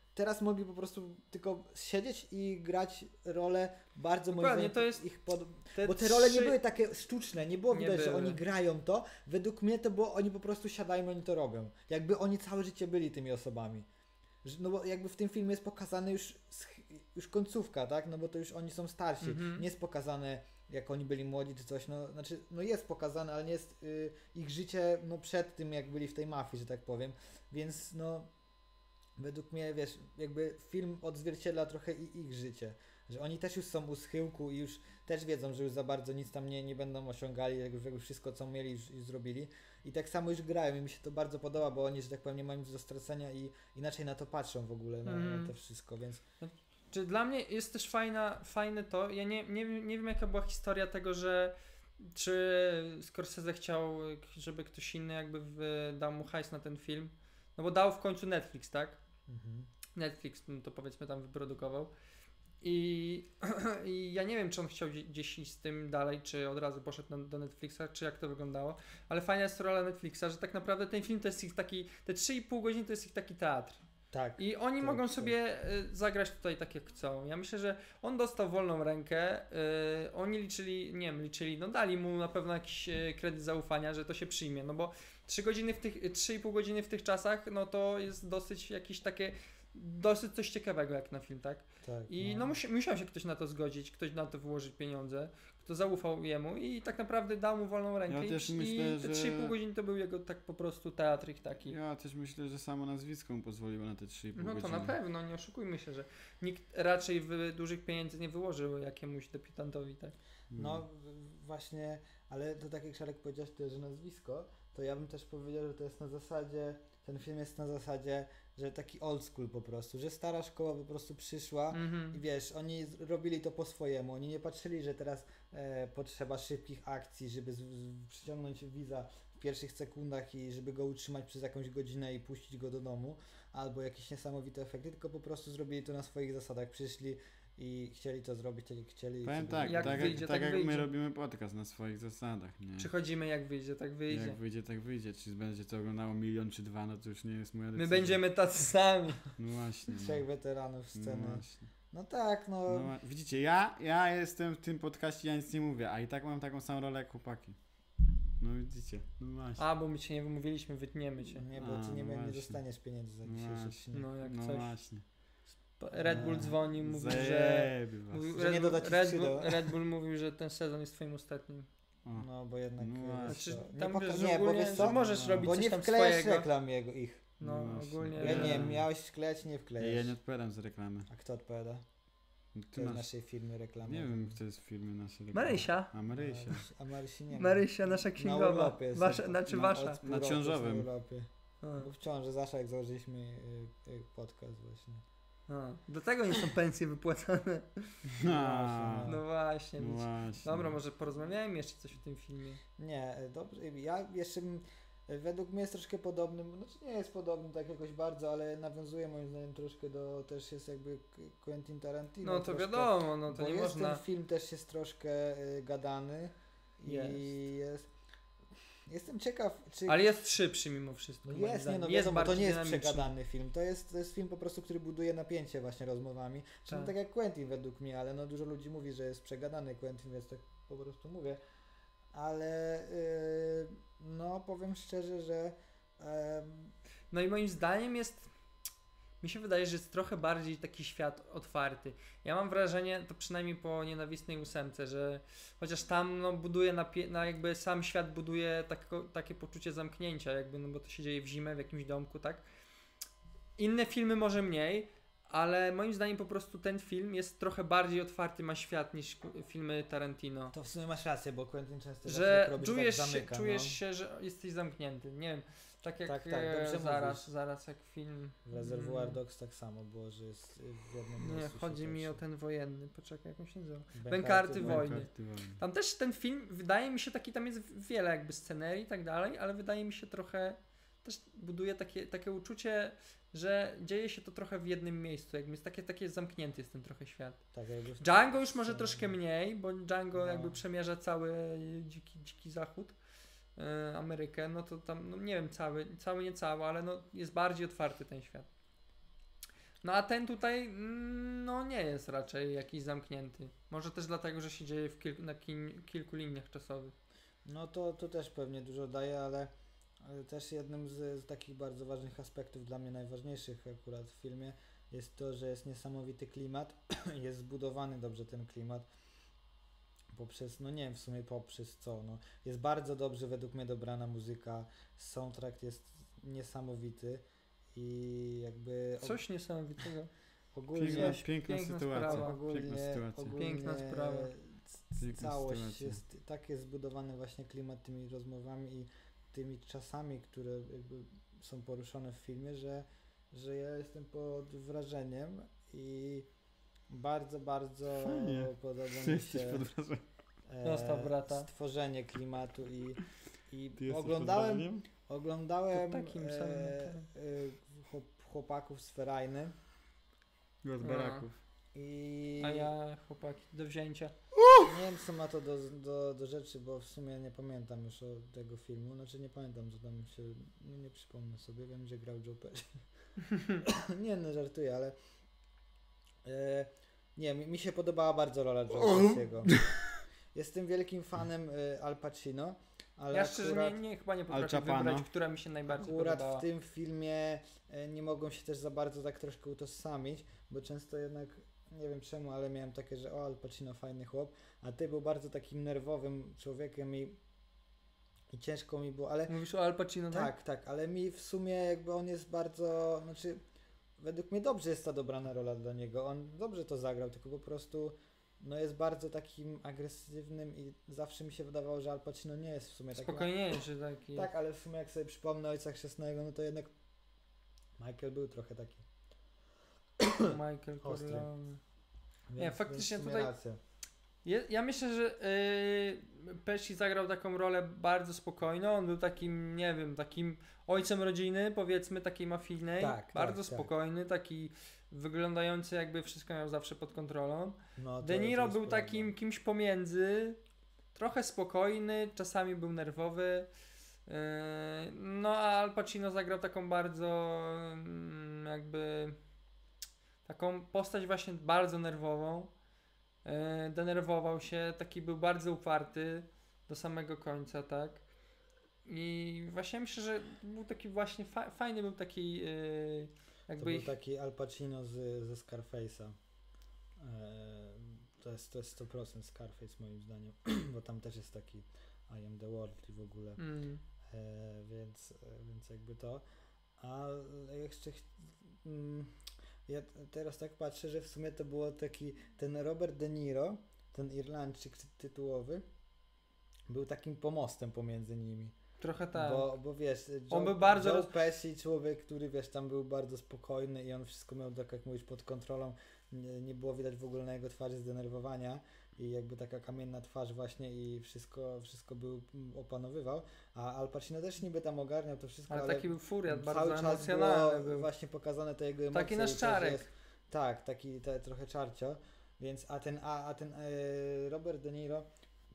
teraz mogli po prostu tylko siedzieć i grać rolę bardzo moim Dokładnie, zdaniem to jest- ich pod... Bo te role nie były takie sztuczne, nie było Nie widać, że były. oni grają to. Według mnie to było, oni po prostu siadają i oni to robią. Jakby oni całe życie byli tymi osobami. Że- No bo jakby w tym filmie jest pokazane już, sch- już końcówka, tak? No bo to już oni są starsi. Mhm. Nie jest pokazane jak oni byli młodzi czy coś. No, znaczy, no jest pokazane, ale nie jest y, ich życie no, przed tym, jak byli w tej mafii, że tak powiem. Więc no, według mnie, wiesz, jakby film odzwierciedla trochę i ich życie. Że oni też już są u schyłku i już też wiedzą, że już za bardzo nic tam nie, nie będą osiągali, jak już jakby wszystko co mieli już, już zrobili. I tak samo już grają i mi się to bardzo podoba, bo oni, że tak powiem, nie mają nic do stracenia i inaczej na to patrzą w ogóle, na, Mhm. na to wszystko, więc... Czy dla mnie jest też fajna, fajne to, ja nie, nie, wiem- nie wiem jaka była historia tego, że czy Scorsese chciał, żeby ktoś inny jakby w, dał mu hajs na ten film, no bo dał w końcu Netflix, tak? Mhm. Netflix m, to powiedzmy tam wyprodukował I, i ja nie wiem, czy on chciał gdzie- gdzieś iść z tym dalej, czy od razu poszedł na, do Netflixa, czy jak to wyglądało, ale fajna jest rola Netflixa, że tak naprawdę ten film to jest ich taki, te 3,5 godziny to jest ich taki teatr. Tak. I oni Tak, mogą tak. sobie y, zagrać tutaj tak jak chcą. Ja myślę, że on dostał wolną rękę. y, Oni liczyli, nie wiem, liczyli, no dali mu na pewno jakiś y, kredyt zaufania, że to się przyjmie. No bo 3 godziny w tych, y, 3,5 godziny w tych czasach, no to jest dosyć jakieś takie, dosyć coś ciekawego jak na film, tak? tak I no musi, musiał się ktoś na to zgodzić, ktoś na to wyłożyć pieniądze, kto zaufał jemu i tak naprawdę dał mu wolną rękę. i, też i myślę, te że- 3,5 godziny to był jego tak po prostu teatryk taki. Ja też myślę, że samo nazwisko mu pozwoliło na te 3,5 No to godziny. na pewno, nie oszukujmy się, że nikt raczej w dużych pieniędzy nie wyłożył jakiemuś debiutantowi, tak? No Mm. w- właśnie, ale to tak jak Szarek powiedziałeś tutaj, że nazwisko, to ja bym też powiedział, że to jest na zasadzie, ten film jest na zasadzie, że taki old school po prostu, że stara szkoła po prostu przyszła Mm. i Mhm. wiesz, oni z- robili to po swojemu, oni nie patrzyli, że teraz e, potrzeba szybkich akcji, żeby z, z, przyciągnąć widza w pierwszych sekundach i żeby go utrzymać przez jakąś godzinę i puścić go do domu, albo jakieś niesamowite efekty, tylko po prostu zrobili to na swoich zasadach, przyszli i chcieli to zrobić tak jak chcieli. i Powiem sobie tak, Jak tak, jak- wyjdzie, tak tak jak my wyjdzie. robimy podcast na swoich zasadach, nie? Przychodzimy jak wyjdzie, tak wyjdzie. Jak wyjdzie, tak wyjdzie. Czy będzie to oglądało milion czy dwa, no to już nie jest moja decyzja. My będziemy tacy sami. No właśnie. no. Trzech weteranów No sceny. właśnie. No tak, no. No, wa- widzicie, ja, ja jestem w tym podcaście, ja nic nie mówię, a i tak mam taką samą rolę jak chłopaki. No widzicie, no właśnie. A, bo my cię nie wymówiliśmy, wytniemy cię. Nie, bo ty A, nie, no nie właśnie. dostaniesz pieniędzy za No dzisiejszy właśnie. odcinek. No jak no coś. właśnie. Red Bull A, dzwonił, mówił, że... Zajebie was. mówił- Że Red nie Bull- doda ci Red skrzydeł. Bull, Red Bull mówił, że ten sezon jest twoim ostatnim. O. No bo jednak. No y, właśnie. Znaczy, co, nie, tam poka- wiesz, że nie bo ogólnie, wiesz że co? możesz No. robić Bo coś nie tam wklejasz swojego. reklam jego ich. No, No właśnie. ogólnie... Ja nie Nie. miałeś wklejać, nie Ej, ja wklejasz. nie odpowiadam z reklamy. A kto odpowiada? Ty Kto w masz... naszej firmy reklama? Nie wiem, kto jest w filmie naszej reklamy. Marysia. A Marysia. A Marysi nie ma. Marysia, nasza Na księgowa. urlopie jest. Wasza, znaczy Na- wasza. Od pół roku ciążowym. jest na urlopie. A. Bo w ciąży Zasza, jak założyliśmy y, y, podcast właśnie. No, do tego nie są pensje wypłacane. A, No właśnie. no widzisz. właśnie. Dobra, może porozmawiajmy jeszcze coś o tym filmie. Nie, e, dobrze. Ja jeszcze bym, e, według mnie jest troszkę podobny, znaczy nie jest podobny tak jakoś bardzo, ale nawiązuje moim zdaniem troszkę do, też jest jakby K- Quentin Tarantino. No to troszkę, wiadomo, no bo to nie jest można. ten film też jest troszkę y, gadany i Jest. jest. Jestem ciekaw, czy... Ale jest szybszy mimo wszystko. No moim jest, nie, zdaniem. no wiadomo, to bardziej nie jest dynamiczny. przegadany film. To jest, to jest film po prostu, który buduje napięcie właśnie rozmowami. Czyli Tak. tak. jak Quentin według mnie, ale no dużo ludzi mówi, że jest przegadany Quentin, więc tak po prostu mówię. Ale yy, no powiem szczerze, że em, No i moim zdaniem jest. Mi się wydaje, że jest trochę bardziej taki świat otwarty. Ja mam wrażenie, to przynajmniej po nienawistnej ósemce, że chociaż tam no, buduje, napie- no, jakby sam świat buduje tako, takie poczucie zamknięcia, jakby, no bo to się dzieje w zimę w jakimś domku, tak? Inne filmy może mniej, ale moim zdaniem po prostu ten film jest trochę bardziej otwarty, ma świat niż ku- filmy Tarantino to w sumie masz rację, bo Quentin często zawsze że robi, czujesz, tak się, zamyka, czujesz no. się, że jesteś zamknięty. Nie wiem, tak jak Tak, tak, e, dobrze zaraz, mówisz. zaraz jak film. W Reservoir mm, Dogs tak samo było, że jest y, w jednym Nie, miejscu. chodzi się mi o toczy. ten wojenny. Poczekaj, jak on się nazywa. Bękarty Bękarty Wojny. wojny. Karty wojny. Tam też ten film, wydaje mi się, taki tam jest wiele jakby scenerii i tak dalej, ale wydaje mi się trochę, też buduje takie, takie uczucie, że dzieje się to trochę w jednym miejscu, jakby jest takie, takie zamknięty jest ten trochę świat. Tak, jakby Mm. w- Django już może w- troszkę mniej, bo Django No. jakby przemierza cały dziki, dziki zachód, e, Amerykę, no to tam, no nie wiem, cały, cały nie cały, ale no jest bardziej otwarty ten świat. No a ten tutaj, mm, no nie jest raczej jakiś zamknięty. Może też dlatego, że się dzieje w kilku, na kin, kilku liniach czasowych. No to, to też pewnie dużo daje, ale ale też jednym z, z takich bardzo ważnych aspektów dla mnie najważniejszych akurat w filmie jest to, że jest niesamowity klimat, jest zbudowany dobrze ten klimat poprzez, no nie wiem w sumie poprzez co, no jest bardzo dobrze według mnie dobrana muzyka, soundtrack jest niesamowity i jakby og- Coś niesamowitego. Piękna, ogólnie, piękna piękna sytuacja. sprawa. Piękna ogólnie, sytuacja. ogólnie Piękna sprawa. c- Piękna całość sytuacja. jest, tak jest zbudowany właśnie klimat tymi rozmowami i tymi czasami, które jakby są poruszone w filmie, że, że ja jestem pod wrażeniem i bardzo, bardzo Fajnie. podoba mi Jesteś się pod wrażeniem. e, Zostaw brata. stworzenie klimatu i, i Ty jesteś pod oglądałem wrażeniem? Oglądałem To takim e, samym e, naturem. chłop, chłopaków z Ferajny Chyba z No. baraków. i A ja, chłopaki, do wzięcia. nie wiem co ma to do, do, do rzeczy, bo w sumie nie pamiętam już o tego filmu, znaczy nie pamiętam co tam się, no nie przypomnę sobie, wiem gdzie grał Joe Pesci. nie no, żartuję, ale e, nie, mi, mi się podobała bardzo rola Joe Pesci'ego. Jestem wielkim fanem e, Al Pacino, ale ja szczerze akurat... nie, nie, chyba nie Al potrafię Capano. wybrać, która mi się najbardziej Akurat podobała. w tym filmie e, nie mogą się też za bardzo tak troszkę utożsamić, bo często jednak, nie wiem czemu, ale miałem takie, że o Al Pacino fajny chłop, a ty był bardzo takim nerwowym człowiekiem i, i ciężko mi było, ale Mówisz o Al Pacino, tak? tak, tak, ale mi w sumie jakby on jest bardzo, znaczy według mnie dobrze jest ta dobrana rola dla niego, on dobrze to zagrał, tylko po prostu no jest bardzo takim agresywnym i zawsze mi się wydawało, że Al Pacino nie jest w sumie takim Spokojniejszy taki. tak, ale w sumie jak sobie przypomnę Ojca Chrzestnego, no to jednak Michael był trochę taki. Michael Ostry. Corleone. Więc, faktycznie więc w sumie tutaj- Rację. Je, ja myślę, że yy, Pesci zagrał taką rolę bardzo spokojną. On był takim, nie wiem, takim ojcem rodziny, powiedzmy, takiej mafijnej. Tak, tak, bardzo tak. spokojny, taki wyglądający jakby wszystko miał zawsze pod kontrolą. No, to- De to Niro jest był prawda. takim kimś pomiędzy, trochę spokojny, czasami był nerwowy. Yy, No a Al Pacino zagrał taką bardzo mm, jakby taką postać właśnie bardzo nerwową. Yy, Denerwował się, taki był bardzo uparty do samego końca, tak. I właśnie myślę, że był taki właśnie fa- fajny był taki yy, To jakby był ich taki Al Pacino z, ze Scarface'a. Eee, to, jest, to jest 100% Scarface moim zdaniem, bo tam też jest taki I am the world i w ogóle. mm, E, więc, e, więc jakby to. A jeszcze. ch- mm, Ja t- teraz tak patrzę, że w sumie to było taki. Ten Robert De Niro, ten Irlandczyk ty- tytułowy, był takim pomostem pomiędzy nimi. Trochę tak. Bo, bo wiesz, Joe, On był bardzo Joe roz- Pesci, człowiek, który wiesz, tam był bardzo spokojny i on wszystko miał, tak jak mówisz, pod kontrolą. Nie, nie było widać w ogóle na jego twarzy zdenerwowania i jakby taka kamienna twarz właśnie i wszystko, wszystko był mm, opanowywał. A Al Pacino też niby tam ogarniał to wszystko, Ale ale, taki był furiat, bardzo cały czas emocjonalny było był. właśnie pokazane te jego emocje. Taki i to, nasz że czarek. jest- Tak, taki te, trochę czarcio. Więc a ten, a, a ten e, Robert De Niro